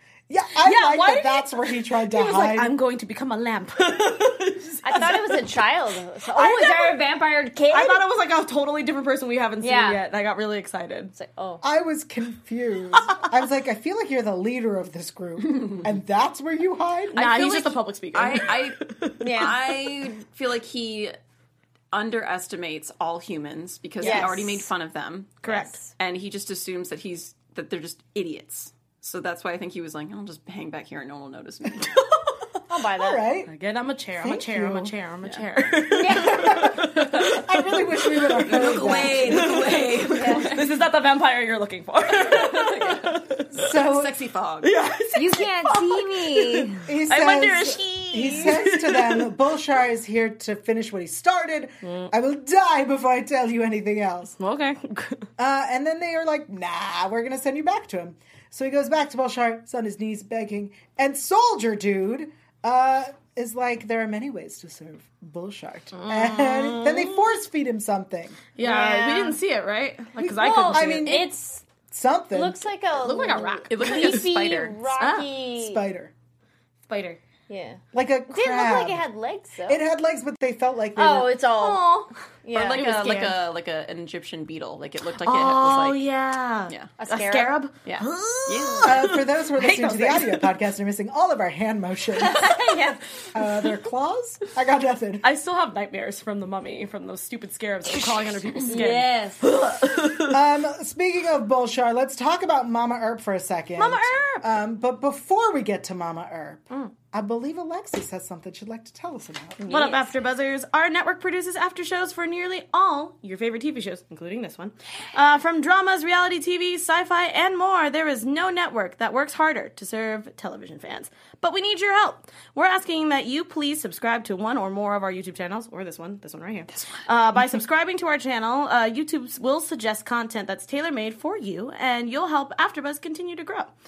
Yeah, I Yeah, like why that. did he- That's where he tried to He was hide. like, I'm going to become a lamp. I thought it was a child. So, oh, is never- there a vampire kid? I thought it was like a totally different person we haven't seen Yeah. yet. And I got really excited. It's like, oh, I was confused. I was like, I feel like you're the leader of this group, and that's where you hide. Nah, feel he's just like a public speaker. I, I yeah. I feel like he underestimates all humans because he Yes. already made fun of them, Correct. and he just assumes that he's that they're just idiots. So that's why I think he was like, "I'll just hang back here and no one will notice me." I'll buy that. All right. Again, I'm a chair. I'm a Thank chair. I'm you. a chair. I'm a chair. I really wish we would have heard that. away, look away, this is not the vampire you're looking for. So sexy fog. You can't see me. he says, I wonder if she. He says to them, Bolshar is here to finish what he started. Mm. I will die before I tell you anything else. okay. Uh, and then they are like, nah, we're going to send you back to him. So he goes back to Bolshar, he's on his knees begging. And Soldier Dude uh, is like, there are many ways to serve Bolshart. Mm. And then they force feed him something. Yeah, Yeah. we didn't see it, right? Like, because I Well, couldn't see Oh, I mean, mean, it- it's Something. looks like a Ah. it. Looked like a rock. It looked like a leafy, spider. rocky. spider. spider. Yeah, Like a crab. it didn't look like it had legs though. It had legs, but they felt like they oh, were. it's all Oh, yeah, Or like was a like scary. a like a an Egyptian beetle. Like it looked like it was like Oh, yeah. Oh, yeah. a A scarab. scarab? Yeah. Uh, for those who are listening those to the things. audio podcast, are missing all of our hand motions. yeah. Uh, their claws? I got nothing. I still have nightmares from the mummy, from those stupid scarabs that were crawling under people's skin. Yes. Um, speaking of Bolshar, let's talk about Mama Earp for a second. Mama Earp! Mm. Um, but before we get to Mama Earp, I believe Alexis has something she'd like to tell us about. What up, After Buzzers? Our network produces after shows for nearly all your favorite TV shows, including this one. Uh, from dramas, reality TV, sci fi, and more, there is no network that works harder to serve television fans. But we need your help. We're asking that you please subscribe to one or more of our YouTube channels, or this one, this one right here. This one. Uh, by subscribing to our channel, uh, YouTube will suggest content that's tailor made for you, and you'll help AfterBuzz continue to grow.